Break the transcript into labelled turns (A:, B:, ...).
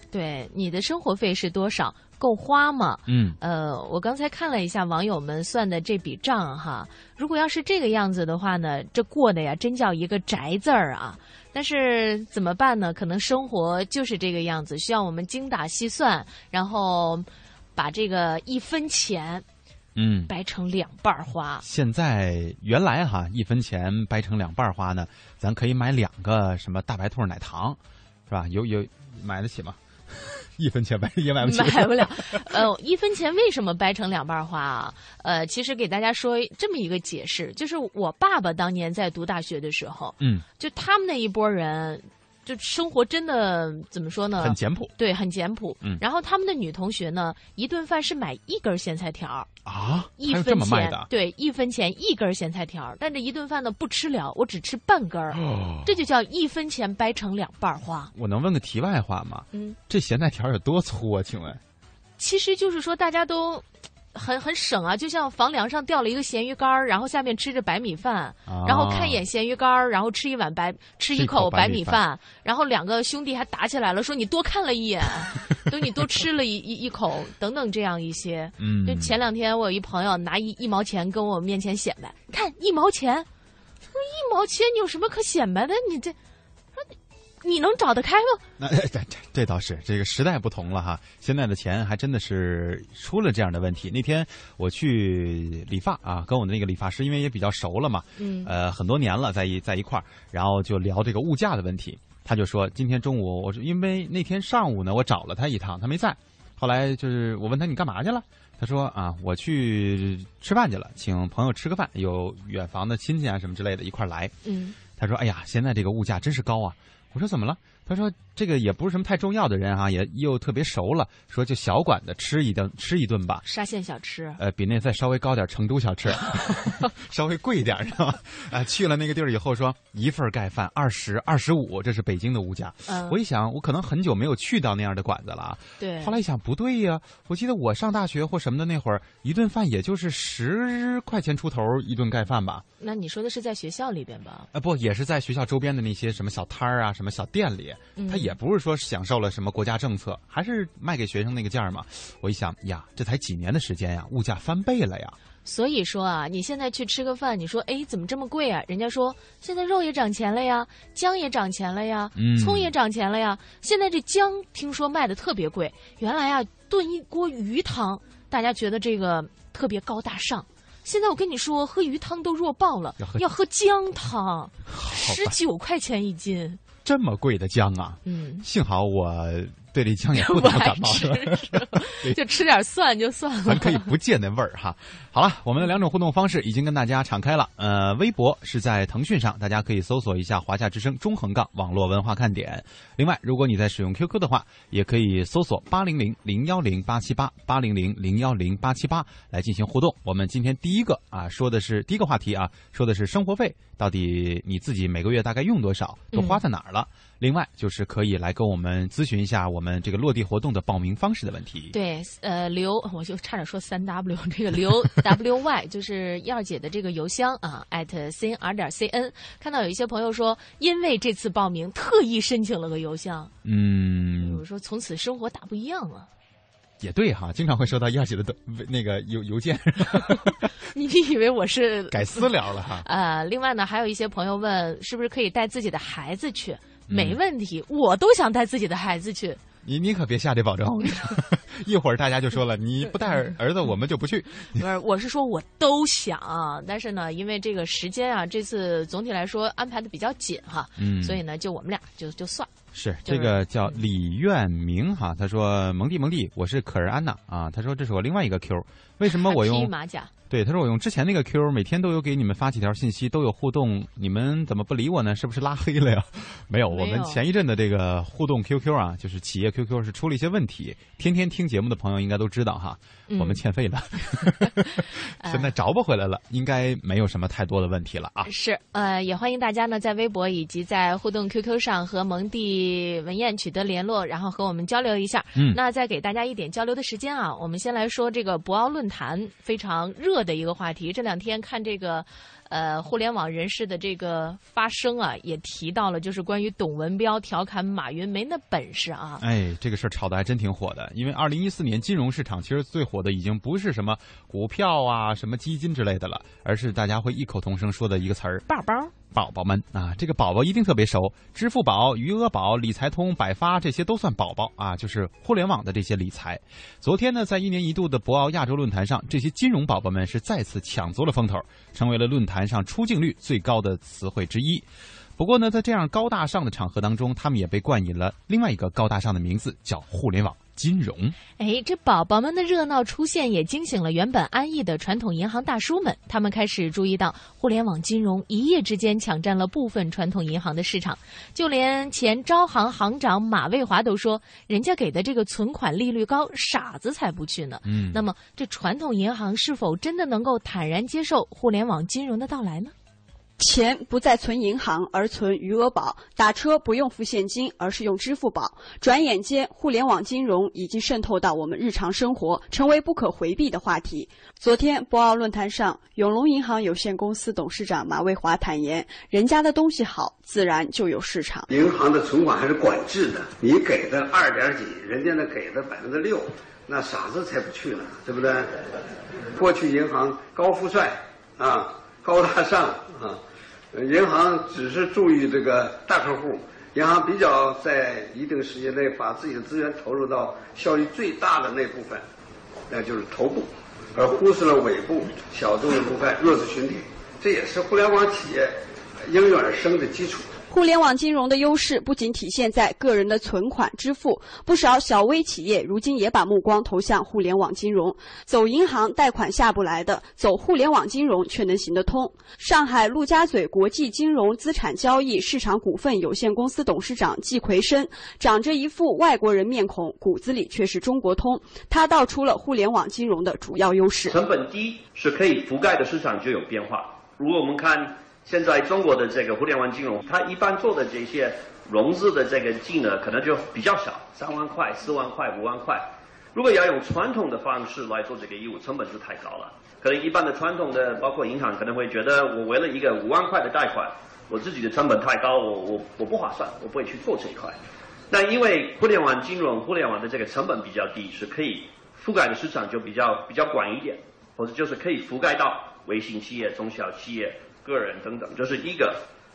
A: 对，你的生活费是多少？够花吗？
B: 嗯
A: 呃，我刚才看了一下网友们算的这笔账哈，如果要是这个样子的话呢，这过的呀真叫一个宅字儿啊。但是怎么办呢？可能生活就是这个样子，需要我们精打细算，然后把这个一分钱
B: 嗯。
A: 掰成两半花。
B: 现在原来哈一分钱掰成两半花呢，咱可以买两个什么大白兔奶糖，是吧？有有买得起吗？一分钱买也买不起，
A: 买不了，呃，一分钱为什么掰成两半花啊？呃，其实给大家说这么一个解释，就是我爸爸当年在读大学的时候，
B: 嗯，
A: 就他们那一波人，就生活真的怎么说呢？
B: 很简朴
A: 对，很简朴。
B: 嗯
A: 然后他们的女同学呢，一顿饭是买一根咸菜条儿，
B: 啊，
A: 一分钱对，一分钱一根咸菜条儿，但这一顿饭呢不吃了，我只吃半根儿，
B: 哦
A: 这就叫一分钱掰成两半花。
B: 我能问个题外话吗？
A: 嗯，
B: 这咸菜条有多粗啊？请问？
A: 其实就是说大家都。很很省啊，就像房梁上吊了一个咸鱼干儿，然后下面吃着白米饭，
B: 啊
A: 然后看一眼咸鱼干儿，然后吃一碗白吃一
B: 口
A: 口白米
B: 饭
A: 饭，然后两个兄弟还打起来了，说你多看了一眼，等你多吃了一一一口，等等这样一些。
B: 嗯，
A: 就前两天我有一朋友拿一一毛钱跟我面前显摆，看一毛钱，说一毛钱你有什么可显摆的？你这，说你你能找得开吗？
B: 那 这这这倒是，这个时代不同了哈，现在的钱还真的是出了这样的问题。那天我去理发啊，跟我的那个理发师，因为也比较熟了嘛，
A: 嗯
B: 呃，很多年了，在一在一块儿，然后就聊这个物价的问题。他就说，今天中午我说因为那天上午呢，我找了他一趟，他没在。后来就是我问他你干嘛去了？他说啊，我去吃饭去了，请朋友吃个饭，有远房的亲戚啊什么之类的一块儿来。
A: 嗯
B: 他说：“哎呀，现在这个物价真是高啊！”我说：“怎么了？”他说：“这个也不是什么太重要的人啊，也又特别熟了，说就小馆子吃一顿吃一顿吧。
A: 沙县小吃，
B: 呃，比那再稍微高点，成都小吃，稍微贵一点，是吧？啊，去了那个地儿以后说一份盖饭二十二十五，这是北京的物价。
A: 嗯
B: 我，一想，我可能很久没有去到那样的馆子了啊。
A: 对，
B: 后来一想，不对呀，我记得我上大学或什么的那会儿，一顿饭也就是十块钱出头一顿盖饭吧。
A: 那你说的是在学校里边吧？
B: 啊，不，也是在学校周边的那些什么小摊儿啊、什么小店里，他也不是说享受了什么国家政策，还是卖给学生那个价嘛。我一想呀，这才几年的时间呀，物价翻倍了呀。
A: 所以说啊，你现在去吃个饭，你说哎怎么这么贵啊？人家说现在肉也涨钱了呀，姜也涨钱了呀，葱也涨钱了呀。现在这姜听说卖的特别贵，原来啊炖一锅鱼汤，大家觉得这个特别高大上。现在我跟你说，喝鱼汤都弱爆了，要喝姜汤，十九块钱一斤，
B: 这么贵的姜啊！
A: 嗯，
B: 幸好我。对这姜也不怎么感冒，
A: 就吃点蒜就算了。
B: 咱可以不借那味儿哈。好了，我们的两种互动方式已经跟大家敞开了。呃，微博是在腾讯上，大家可以搜索一下“华夏之声”中横杠网络文化看点。另外，如果你在使用 QQ 的话，也可以搜索八零零零幺零八七八八零零零幺零八七八来进行互动。我们今天第一个啊，说的是第一个话题啊，说的是生活费到底你自己每个月大概用多少，都花在哪儿了。另外就是可以来跟我们咨询一下我们这个落地活动的报名方式的问题。
A: 对，呃，刘，我就差点说三 W，这个刘 W Y 就是燕儿姐的这个邮箱啊，at c n r 点 c n。看到有一些朋友说，因为这次报名特意申请了个邮箱。
B: 嗯，
A: 我说从此生活大不一样了。
B: 也对哈，经常会收到燕儿姐的那个邮邮件。
A: 你以为我是
B: 改私聊了哈？
A: 呃，另外呢，还有一些朋友问，是不是可以带自己的孩子去？没问题，我都想带自己的孩子去。
B: 你你可别下这保证，一会儿大家就说了，你不带儿子，我们就不去。
A: 不是，我是说我都想，但是呢，因为这个时间啊，这次总体来说安排的比较紧哈，嗯，所以呢，就我们俩就就算。
B: 是这个叫李愿明哈，他说蒙蒂蒙蒂，我是可儿安娜啊，他说这是我另外一个 Q，为什么我用
A: 马甲？
B: 对，他说我用之前那个 Q，每天都有给你们发几条信息，都有互动，你们怎么不理我呢？是不是拉黑了呀？没有，我们前一阵的这个互动 QQ 啊，就是企业 QQ 是出了一些问题，天天听节目的朋友应该都知道哈，我们欠费了，现在找不回来了，应该没有什么太多的问题了啊。
A: 是，呃，也欢迎大家呢在微博以及在互动 QQ 上和蒙蒂文艳取得联络，然后和我们交流一下。
B: 嗯，
A: 那再给大家一点交流的时间啊，我们先来说这个博鳌论坛非常热。的一个话题，这两天看这个，呃，互联网人士的这个发声啊，也提到了，就是关于董文标调侃马云没那本事啊。
B: 哎，这个事儿炒的还真挺火的，因为二零一四年金融市场其实最火的已经不是什么股票啊、什么基金之类的了，而是大家会异口同声说的一个词儿：
A: 宝宝。
B: 宝宝们啊，这个宝宝一定特别熟，支付宝、余额宝、理财通、百发这些都算宝宝啊，就是互联网的这些理财。昨天呢，在一年一度的博鳌亚洲论坛上，这些金融宝宝们是再次抢足了风头，成为了论坛上出镜率最高的词汇之一。不过呢，在这样高大上的场合当中，他们也被冠以了另外一个高大上的名字，叫互联网。金融，
A: 哎，这宝宝们的热闹出现也惊醒了原本安逸的传统银行大叔们。他们开始注意到，互联网金融一夜之间抢占了部分传统银行的市场。就连前招行行长马蔚华都说：“人家给的这个存款利率高，傻子才不去呢。”
B: 嗯，
A: 那么这传统银行是否真的能够坦然接受互联网金融的到来呢？
C: 钱不再存银行，而存余额宝；打车不用付现金，而是用支付宝。转眼间，互联网金融已经渗透到我们日常生活，成为不可回避的话题。昨天，博鳌论坛上，永隆银行有限公司董事长马蔚华坦言：“人家的东西好，自然就有市场。
D: 银行的存款还是管制的，你给的二点几，人家那给的百分之六，那傻子才不去呢，对不对？过去银行高富帅啊，高大上啊。”银行只是注意这个大客户，银行比较在一定时间内把自己的资源投入到效益最大的那部分，那就是头部，而忽视了尾部小众的部分弱势群体，这也是互联网企业应运而生的基础。
C: 互联网金融的优势不仅体现在个人的存款支付，不少小微企业如今也把目光投向互联网金融。走银行贷款下不来的，走互联网金融却能行得通。上海陆家嘴国际金融资产交易市场股份有限公司董事长季奎生，长着一副外国人面孔，骨子里却是中国通。他道出了互联网金融的主要优势：
E: 成本低，是可以覆盖的市场就有变化。如果我们看。现在中国的这个互联网金融，它一般做的这些融资的这个金额可能就比较小，三万块、四万块、五万块。如果要用传统的方式来做这个业务，成本就太高了。可能一般的传统的，包括银行可能会觉得，我为了一个五万块的贷款，我自己的成本太高，我我我不划算，我不会去做这一块。那因为互联网金融，互联网的这个成本比较低，是可以覆盖的市场就比较比较广一点，或者就是可以覆盖到微型企业、中小企业、个人等等，这是一个。